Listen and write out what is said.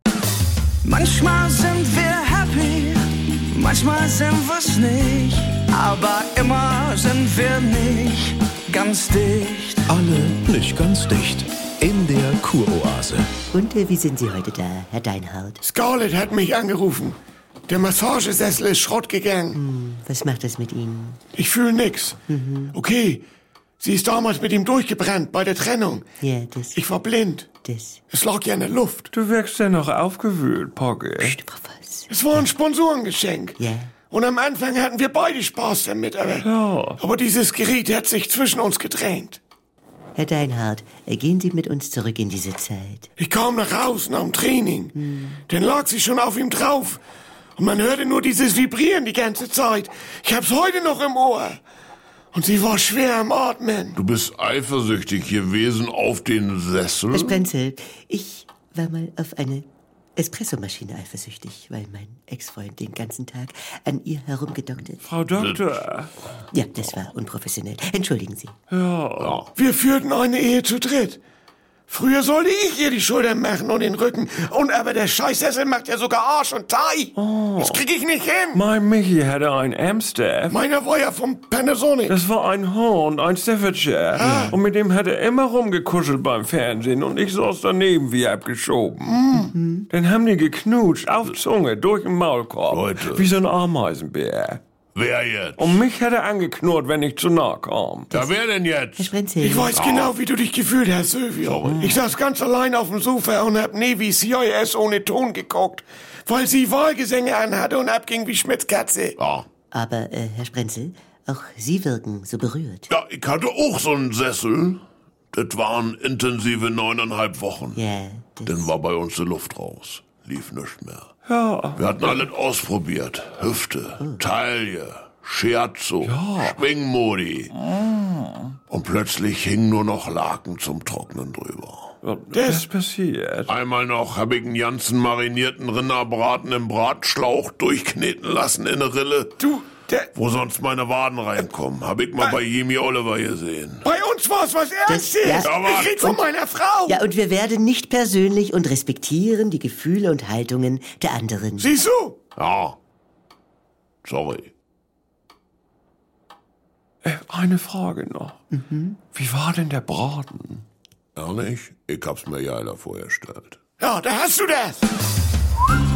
Manchmal sind wir happy, manchmal sind wir's nicht, aber immer sind wir nicht ganz dicht. Alle nicht ganz dicht. In der Kuroase. Und äh, wie sind Sie heute da, Herr Deinhardt? Scarlett hat mich angerufen. Der Massagesessel ist Schrott gegangen. Was macht das mit Ihnen? Ich fühle nix. Okay, sie ist damals mit ihm durchgebrannt bei der Trennung. Ja, das, Ich war blind. das. Es lag ja in der Luft. Du wirkst ja noch aufgewühlt, Pogge. Frau Voss. Es war ein Sponsorengeschenk. Ja. Und am Anfang hatten wir beide Spaß damit, aber, Ja. aber dieses Gerät hat sich zwischen uns gedrängt. Herr Deinhardt, äh, gehen Sie mit uns zurück in diese Zeit. Ich kam nach Hause nach dem Training. Dann lag sie schon auf ihm drauf. Und man hörte nur dieses Vibrieren die ganze Zeit. Ich hab's heute noch im Ohr. Und sie war schwer am Atmen. Du bist eifersüchtig gewesen auf den Sessel? Herr Sprenzel, ich war mal auf eine Espressomaschine eifersüchtig, weil mein Ex-Freund den ganzen Tag an ihr herumgedockte. Frau Doktor, Ja, das war unprofessionell. Entschuldigen Sie. Wir führten eine Ehe zu dritt. Früher sollte ich ihr die Schultern machen und den Rücken. Und aber der Scheißsessel macht ja sogar Arsch und Thai. Das krieg ich nicht hin. mein Michi hatte ein Amstaff. Meiner war ja vom Panasonic. Das war ein Horn, ein Staffordshire. Und mit dem hat er immer rumgekuschelt beim Fernsehen und ich saß daneben wie abgeschoben. Dann haben die geknutscht, auf Zunge, durch den Maulkorb. Leute. Wie so ein Ameisenbär. Wer jetzt? Und mich hat er angeknurrt, wenn ich zu nah kam. Da wer denn Herr jetzt? Sprenzel. Ich weiß genau, wie du dich gefühlt hast, Silvio. Ich saß ganz allein auf dem Sofa und hab Navy CIS ohne Ton geguckt, weil sie Wahlgesänge anhatte und abging wie Schmidts Katze. Ja. Aber, äh, Herr Sprenzel, auch Sie wirken so berührt. ja, ich hatte auch so einen Sessel. Das waren intensive neuneinhalb Wochen. Ja, das, Dann war bei uns die Luft raus. Lief nichts mehr. Ja. Wir hatten alles ausprobiert. Hüfte, Taille, Scherzo, Schwingmodi. Und plötzlich hing nur noch Laken zum Trocknen drüber. Was ist passiert? Einmal noch habe ich einen ganzen marinierten Rinderbraten im Bratschlauch durchkneten lassen in eine Rille. Du, der, Wo sonst meine Waden reinkommen, habe ich mal bei Jimmy Oliver gesehen. bei uns war's was Ernstes. ja. Ich krieg von Und- meiner Frau. Ja, und wir werden nicht persönlich und respektieren die Gefühle und Haltungen der anderen. Siehst du? Ja. Sorry. Äh, Eine Frage noch. Wie war denn der Braten? Ehrlich? Ich hab's mir ja leider vorgestellt. Ja, da hast du das.